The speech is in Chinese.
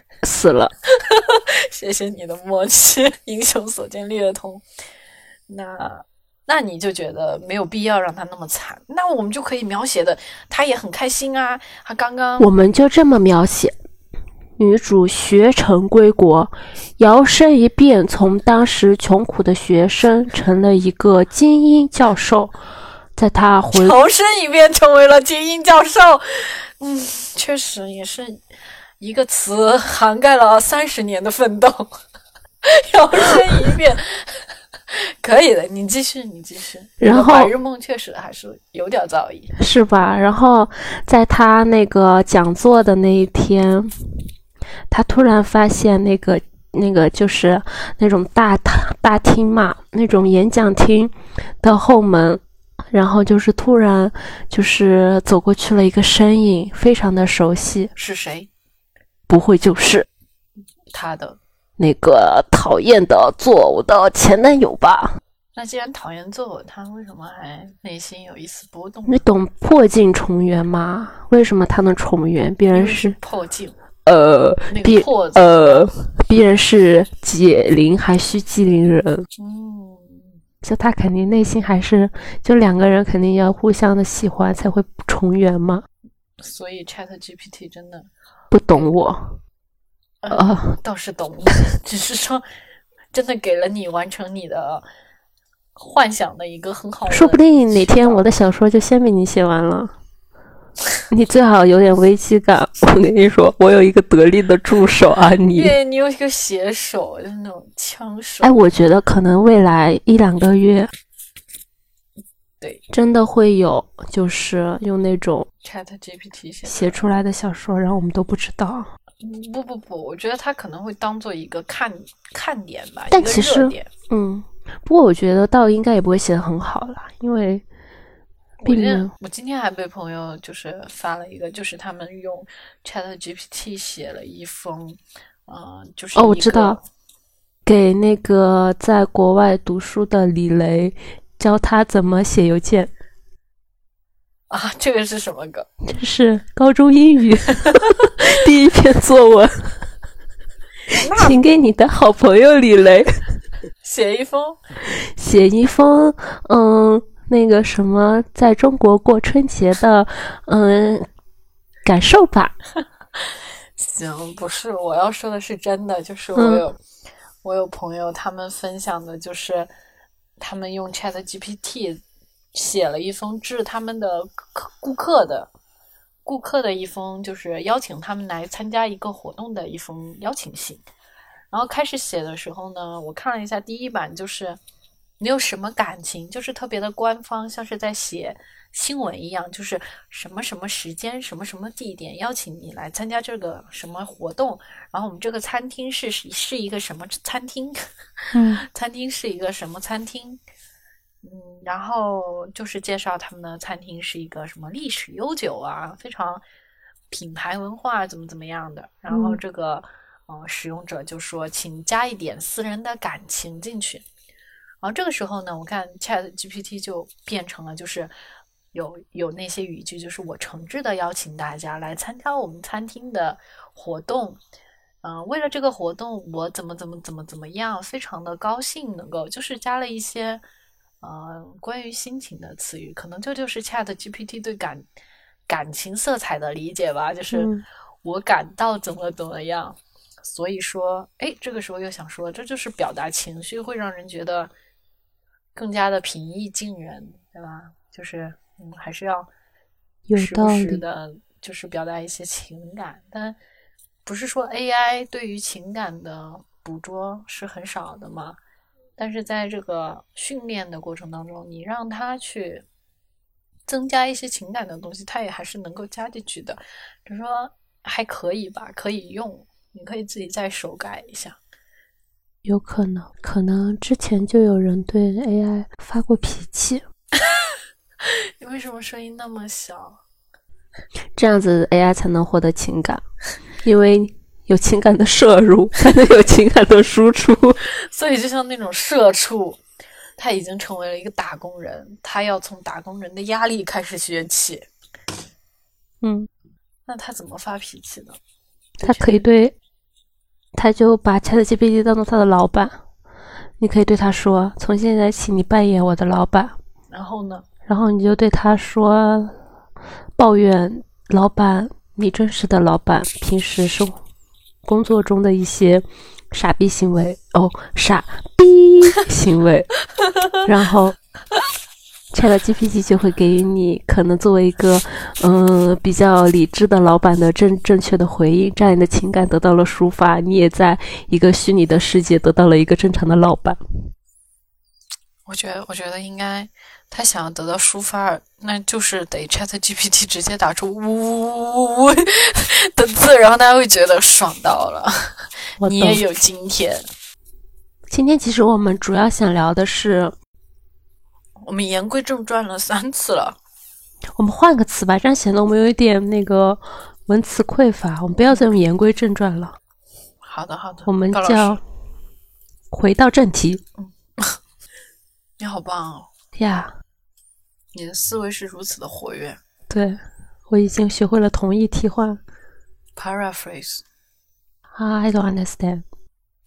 死了。谢谢你的默契，英雄所见略同。那那你就觉得没有必要让他那么惨，那我们就可以描写的他也很开心啊，他刚刚我们就这么描写：女主学成归国，摇身一变，从当时穷苦的学生成了一个精英教授。在她回投身一变成为了精英教授。嗯，确实也是一个词涵盖了三十年的奋斗。 摇身一变，可以的，你继续，你继续。然后白日梦确实还是有点造诣。是吧？然后在她那个讲座的那一天，她突然发现那个那个就是那种大堂大厅嘛，那种演讲厅的后门，然后就是突然就是走过去了一个身影，非常的熟悉，是谁？不会就是他的那个讨厌的做我的前男友吧？那既然讨厌作我，他为什么还内心有一丝波动呢？你懂破镜重圆吗？为什么他能重圆？必嗯然是破镜，呃那必个破字，呃，必然是解铃还须系铃人。嗯，就他肯定内心还是，就两个人肯定要互相的喜欢才会重圆嘛。所以 Chat GPT 真的不懂我，呃呃，倒是懂， 只是说真的给了你完成你的幻想的一个很好的渠道，说不定哪天我的小说就先被你写完了。你最好有点危机感。我跟你说，我有一个得力的助手啊，你。对你有一个写手，就是那种枪手，哎，我觉得可能未来一两个月，对真的会有，就是用那种 Chat GPT 写的。写出来的小说，然后我们都不知道。嗯不不不，我觉得他可能会当做一个看看点吧，但一个其实热点。嗯，不过我觉得倒应该也不会写的很好啦，因为我并没今有天我今天还被朋友就是发了一个，就是他们用 Chat GPT 写了一封，嗯、就是哦我一知个道，给那个在国外读书的李雷教他怎么写邮件， 啊，这个是什么梗？这是高中英语 第一篇作 文，请给你的好朋友李雷写一封写一封，嗯，那个什么，在中国过春节的，嗯，感受吧。行，不是我要说的是真的，就是我嗯有、我有朋友他们分享的，就是他们用 Chat GPT 写了一封致他们的客顾客的顾客的一封，就是邀请他们来参加一个活动的一封邀请信。然后开始写的时候呢，我看了一下第一版，就是没有什么感情，就是特别的官方，像是在写新闻一样，就是什么什么时间、什么什么地点邀请你来参加这个什么活动，然后我们这个餐厅是是一个什么餐厅，嗯， 餐厅是一个什么餐厅。嗯，然后就是介绍他们的餐厅是一个什么历史悠久啊，非常品牌文化怎么怎么样的。然后嗯这个、呃使用者就说，请加一点私人的感情进去。然后这个时候呢，我看 Chat GPT 就变成了就是有有那些语句，就是我诚挚的邀请大家来参加我们餐厅的活动。嗯、为了这个活动，我怎么怎么怎么怎么样，非常的高兴，能够就是加了一些，呃，关于心情的词语，可能这就是 Chat GPT 对感感情色彩的理解吧，就是嗯我感到怎么怎么样，所以说，哎，这个时候又想说，这就是表达情绪，会让人觉得更加的平易近人，对吧？就是，嗯，还是要有时道不时理的，就是表达一些情感，但不是说 AI 对于情感的捕捉是很少的嘛？但是在这个训练的过程当中，你让他去增加一些情感的东西，他也还是能够加进去的。就说还可以吧，可以用，你可以自己再手改一下。有可能，可能之前就有人对 AI 发过脾气，你为什么声音那么小？这样子 AI 才能获得情感，因为有情感的摄入，才能有情感的输出。所以就像那种社畜，他已经成为了一个打工人，他要从打工人的压力开始学起。嗯，那他怎么发脾气呢？他可以对，他就把 ChatGPT 当做他的老板，你可以对他说：“从现在起，你扮演我的老板。”然后呢？然后你就对他说，抱怨老板，你真实的老板平时生工作中的一些傻逼行为哦，傻逼 行为，然后 ChatGPT 就会给予你可能作为一个嗯、呃比较理智的老板的正正确的回应，这样你的情感得到了抒发，你也在一个虚拟的世界得到了一个正常的老板。我觉得，我觉得应该，他想要得到抒发，那就是得 Chat GPT 直接打出呜呜呜呜呜的字，然后大家会觉得爽到了。 我你懂也有今天。今天其实我们主要想聊的是我们言归正传了三次了，我们换个词吧，这样显得我们有一点那个文词匮乏。我们不要再用言归正传了，好的好的，我们高老师叫回到正题。你好棒哦，呀。你的思维是如此的活跃。对，我已经学会了同义替换。 Paraphrase: I don't understand.